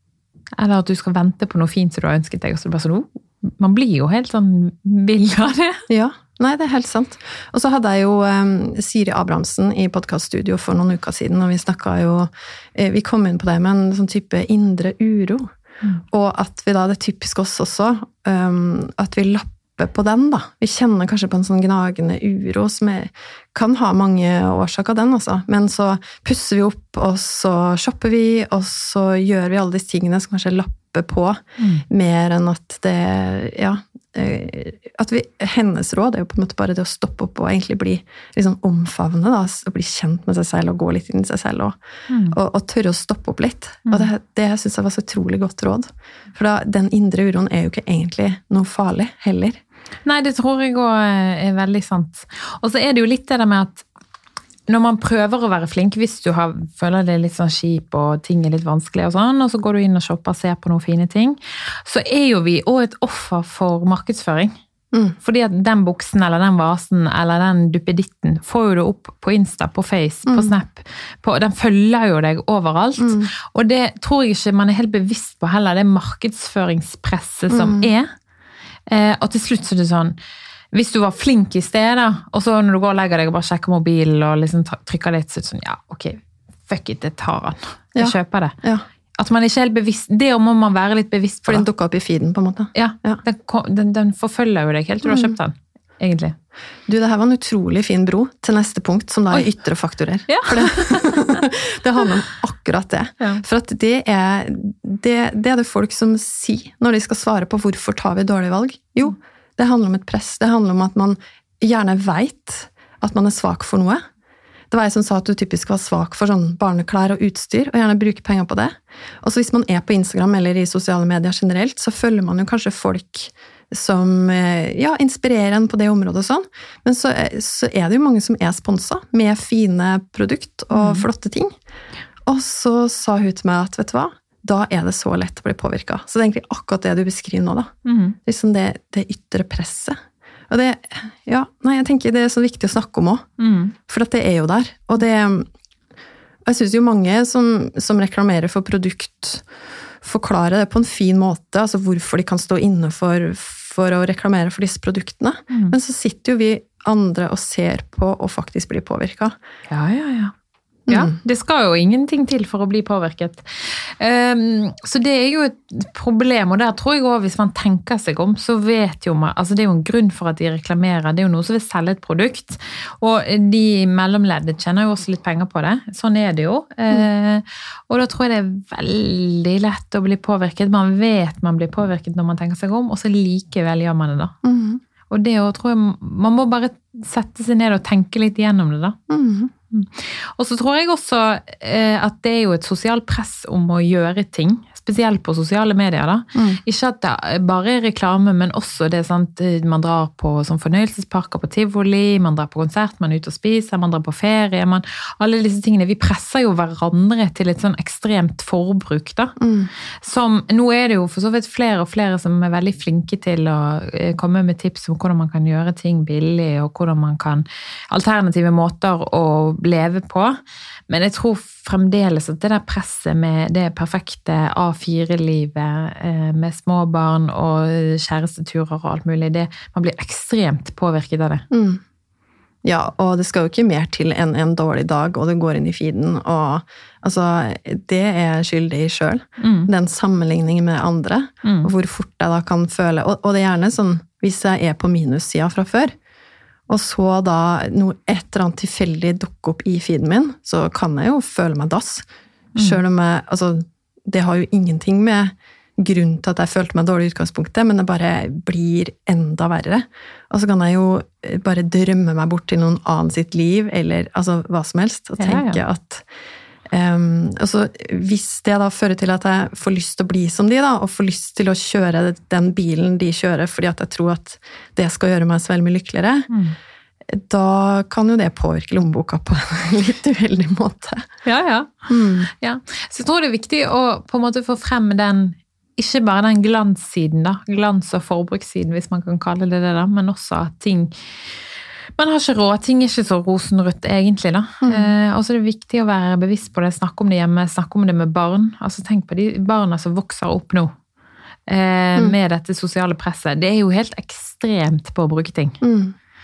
Eller at du skal vente på noe fint som du har ønsket deg. og så er det bare sånn, oh, Man blir jo helt sånn vill av det. Ja, nei, det er helt sant. Og så hadde jeg jo um, Siri Abrahamsen i podkaststudio for noen uker siden, og vi snakka jo eh, Vi kom inn på det med en sånn type indre uro. Mm. Og at vi da, det er typisk oss også, um, at vi lapper på den, da. Vi kjenner kanskje på en sånn gnagende uro som er, kan ha mange årsaker, den, altså. Men så pusser vi opp, og så shopper vi, og så gjør vi alle disse tingene som kanskje lapper på mer enn at det Ja. Eh, At vi, hennes råd er jo på en måte bare det å stoppe opp og egentlig bli liksom omfavne, da, og bli kjent med seg selv og gå litt inn i seg selv. Og, Mm. og, og tørre å stoppe opp litt. Og det, det syns jeg var så utrolig godt råd. For da, den indre uroen er jo ikke egentlig noe farlig heller. Nei, det tror jeg òg er veldig sant. Og så er det jo litt det der med at når man prøver å være flink, hvis du har, føler det er litt sånn kjip og ting er litt vanskelig, og sånn, og så går du inn og shopper og ser på noen fine ting, så er jo vi òg et offer for markedsføring. Mm. Fordi at den buksen eller den vasen eller den duppeditten får jo du opp på Insta, på Face, på Snap. På, den følger jo deg overalt. Og det tror jeg ikke man er helt bevisst på heller, det markedsføringspresset som er. Eh, og til slutt så er det sånn Hvis du var flink i sted, da, og så når du går og legger deg og bare sjekker mobilen og liksom trykker litt, så er det sånn Ja, ok, fuck it, jeg tar den. Jeg Ja. kjøper det. Ja, At man ikke er helt bevisst Det må man være litt bevisst på. For den dukker dukka opp i feeden, på en måte. Ja, Ja. Den, den, den forfølger jo deg helt til du har kjøpt den, egentlig. Du, det her var en utrolig fin bro til neste punkt, som da er Oi. ytre faktorer. Ja. For det, det handler om akkurat det. Ja. For at det er det, det er det folk som sier når de skal svare på hvorfor tar vi dårlige valg. Jo, det handler om et press. Det handler om at man gjerne veit at man er svak for noe. Det var jeg som sa at du typisk var svak for sånn barneklær og utstyr, og gjerne bruker penger på det. Og så hvis man er på Instagram eller i sosiale medier generelt, så følger man jo kanskje folk som eh, ja, inspirerer en på det området og sånn. Men så, er- så er det jo mange som er sponsa med fine produkt og flotte ting. Og så sa hun til meg at vet du hva, da er det så lett å bli påvirka. Så det er egentlig akkurat det du beskriver nå, da. Mm. Liksom det, det ytre presset. Og det Ja, nei, jeg tenker det er så viktig å snakke om òg. Mm. For at det er jo der. Og det Jeg syns jo mange som, som reklamerer for produkt, forklarer det på en fin måte, altså hvorfor de kan stå inne for, for å reklamere for disse produktene. Mm. Men så sitter jo vi andre og ser på og faktisk blir påvirka. Ja, ja, ja. Ja, Mm. det skal jo ingenting til for å bli påvirket. Um, så det er jo et problem, og der tror jeg også hvis man tenker seg om, så vet jo man altså Det er jo en grunn for at de reklamerer, det er jo noe som vil selge et produkt. Og de i mellomleddet tjener jo også litt penger på det. Sånn er det jo. Eh, og da tror jeg det er veldig lett å bli påvirket. Man vet man blir påvirket når man tenker seg om, og så likevel gjør man det, da. Mm. Og det å, tror jeg, Man må bare sette seg ned og tenke litt gjennom det, da. Mm. Og så tror jeg også eh, at det er jo et sosialt press om å gjøre ting. Spesielt på sosiale medier. da. Mm. Ikke at det bare er reklame, men også det sant, man drar på sånn fornøyelsesparker på tivoli, man drar på konsert, man er ute og spiser, man drar på ferie. Man, alle disse tingene. Vi presser jo hverandre til et sånn ekstremt forbruk. da. Mm. Som, nå er det jo for så vidt flere og flere som er veldig flinke til å eh, komme med tips om hvordan man kan gjøre ting billig, og hvordan man kan Alternative måter å leve på. Men jeg tror fremdeles at det der presset med det perfekte A4-livet eh, med små barn og kjæresteturer og alt mulig, det, man blir ekstremt påvirket av det. Mm. Ja, og det skal jo ikke mer til enn en dårlig dag, og det går inn i feeden. Og altså, det er jeg skyldig i sjøl. Mm. Den sammenligningen med andre, Mm. og hvor fort jeg da kan føle Og, og det er gjerne sånn hvis jeg er på minussida fra før, og så da noe, et eller annet tilfeldig dukker opp i feeden min, så kan jeg jo føle meg dass. Sjøl om jeg Altså, det har jo ingenting med grunn til at jeg følte meg dårlig i utgangspunktet, men det bare blir enda verre. Og så kan jeg jo eh, bare drømme meg bort til noen annen sitt liv, eller altså hva som helst, og Ja, ja. tenke at Um, altså, hvis det da fører til at jeg får lyst til å bli som de, da, og får lyst til å kjøre den bilen de kjører fordi at jeg tror at det skal gjøre meg så veldig mye lykkeligere, Mm. da kan jo det påvirke lommeboka på en litt uheldig måte. Ja, ja. Ja, så jeg tror det er viktig å på en måte få frem den ikke bare den glanssiden, da, glans- og forbrukssiden, hvis man kan kalle det det, da, men også at ting Man har ikke råd, ting er ikke så rosenrødt egentlig, da. Eh, og så er det viktig å være bevisst på det, snakke om det hjemme, snakke om det med barn. Altså Tenk på de barna som vokser opp nå. Eh, Med dette sosiale presset. Det er jo helt ekstremt på å bruke ting. Mm.